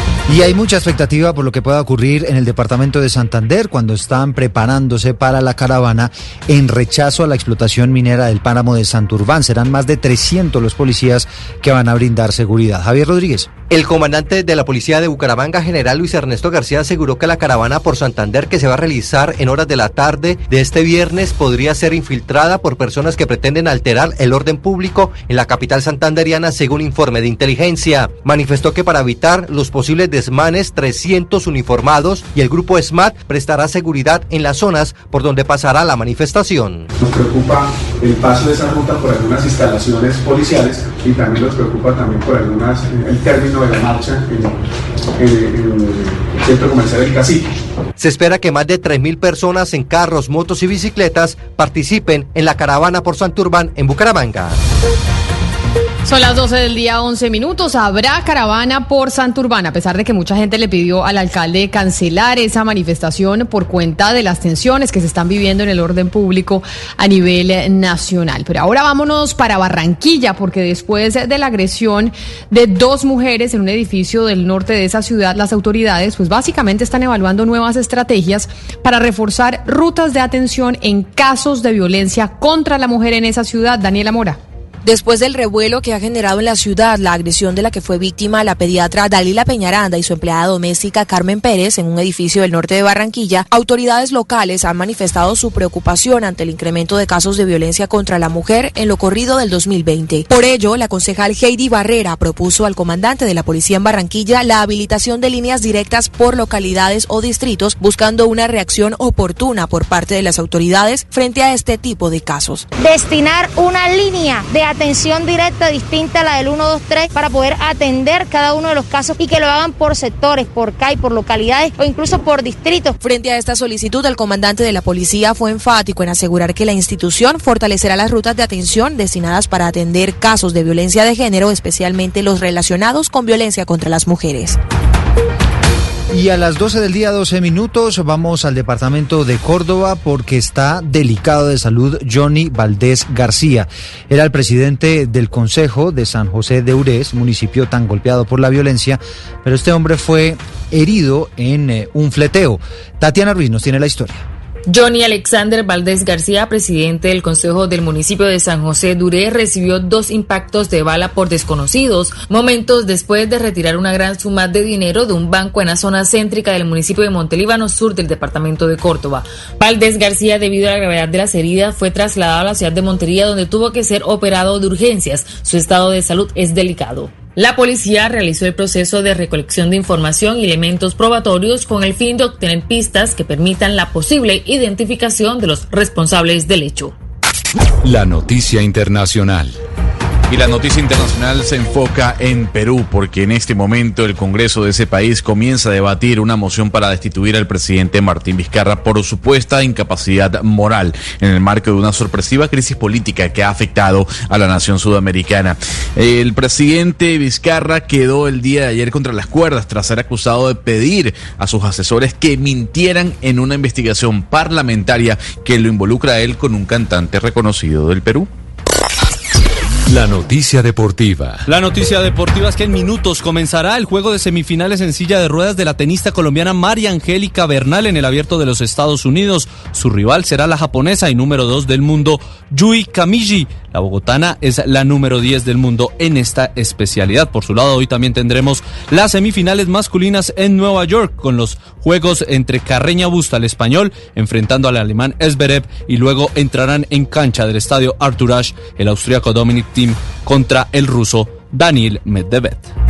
Y hay mucha expectativa por lo que pueda ocurrir en el departamento de Santander cuando están preparándose para la caravana en rechazo a la explotación minera del páramo de Santurbán. Serán más de 300 los policías que van a brindar seguridad. Javier Rodríguez. El comandante de la policía de Bucaramanga, general Luis Ernesto García, aseguró que la caravana por Santander que se va a realizar en horas de la tarde de este viernes podría ser infiltrada por personas que pretenden alterar el orden público en la capital santanderiana, según informe de inteligencia. Manifestó que para evitar los posibles desmanes, 300 uniformados y el grupo SMAT prestará seguridad en las zonas por donde pasará la manifestación. Nos preocupa el paso de esa ruta por algunas instalaciones policiales y también nos preocupa también por algunas, el término de la marcha en, el centro comercial del Cacique. Se espera que más de 3.000 personas en carros, motos y bicicletas participen en la caravana por Santurbán en Bucaramanga. Son las 12 del día, 11 minutos. Habrá caravana por Santurbán, a pesar de que mucha gente le pidió al alcalde cancelar esa manifestación por cuenta de las tensiones que se están viviendo en el orden público a nivel nacional. Pero ahora vámonos para Barranquilla, porque después de la agresión de dos mujeres en un edificio del norte de esa ciudad, las autoridades, pues básicamente están evaluando nuevas estrategias para reforzar rutas de atención en casos de violencia contra la mujer en esa ciudad. Daniela Mora. Después del revuelo que ha generado en la ciudad la agresión de la que fue víctima la pediatra Dalila Peñaranda y su empleada doméstica Carmen Pérez en un edificio del norte de Barranquilla, autoridades locales han manifestado su preocupación ante el incremento de casos de violencia contra la mujer en lo corrido del 2020. Por ello, la concejal Heidi Barrera propuso al comandante de la policía en Barranquilla la habilitación de líneas directas por localidades o distritos, buscando una reacción oportuna por parte de las autoridades frente a este tipo de casos. Destinar una línea de atención directa distinta a la del 123 para poder atender cada uno de los casos y que lo hagan por sectores, por CAI, por localidades o incluso por distritos. Frente a esta solicitud, el comandante de la policía fue enfático en asegurar que la institución fortalecerá las rutas de atención destinadas para atender casos de violencia de género, especialmente los relacionados con violencia contra las mujeres. Y a las 12 del día, 12 minutos, vamos al departamento de Córdoba porque está delicado de salud Johnny Valdés García. Era el presidente del Consejo de San José de Urés, municipio tan golpeado por la violencia, pero este hombre fue herido en eh, un fleteo. Tatiana Ruiz nos tiene la historia. Johnny Alexander Valdés García, presidente del Consejo del municipio de San José Duré, recibió dos impactos de bala por desconocidos, momentos después de retirar una gran suma de dinero de un banco en la zona céntrica del municipio de Montelíbano Sur del departamento de Córdoba. Valdés García, debido a la gravedad de las heridas, fue trasladado a la ciudad de Montería, donde tuvo que ser operado de urgencias. Su estado de salud es delicado. La policía realizó el proceso de recolección de información y elementos probatorios con el fin de obtener pistas que permitan la posible identificación de los responsables del hecho. La noticia internacional. Y la noticia internacional se enfoca en Perú, porque en este momento el Congreso de ese país comienza a debatir una moción para destituir al presidente Martín Vizcarra por supuesta incapacidad moral en el marco de una sorpresiva crisis política que ha afectado a la nación sudamericana. El presidente Vizcarra quedó el día de ayer contra las cuerdas tras ser acusado de pedir a sus asesores que mintieran en una investigación parlamentaria que lo involucra a él con un cantante reconocido del Perú. La noticia deportiva. La noticia deportiva es que en minutos comenzará el juego de semifinales en silla de ruedas de la tenista colombiana María Angélica Bernal en el Abierto de los Estados Unidos. Su rival será la japonesa y número 2 del mundo, Yui Kamiji. La bogotana es la número 10 del mundo en esta especialidad. Por su lado, hoy también tendremos las semifinales masculinas en Nueva York con los juegos entre Carreña Busta, el español, enfrentando al alemán Esberev y luego entrarán en cancha del estadio Artur Ashe el austríaco Dominic Thiem contra el ruso Daniel Medvedev.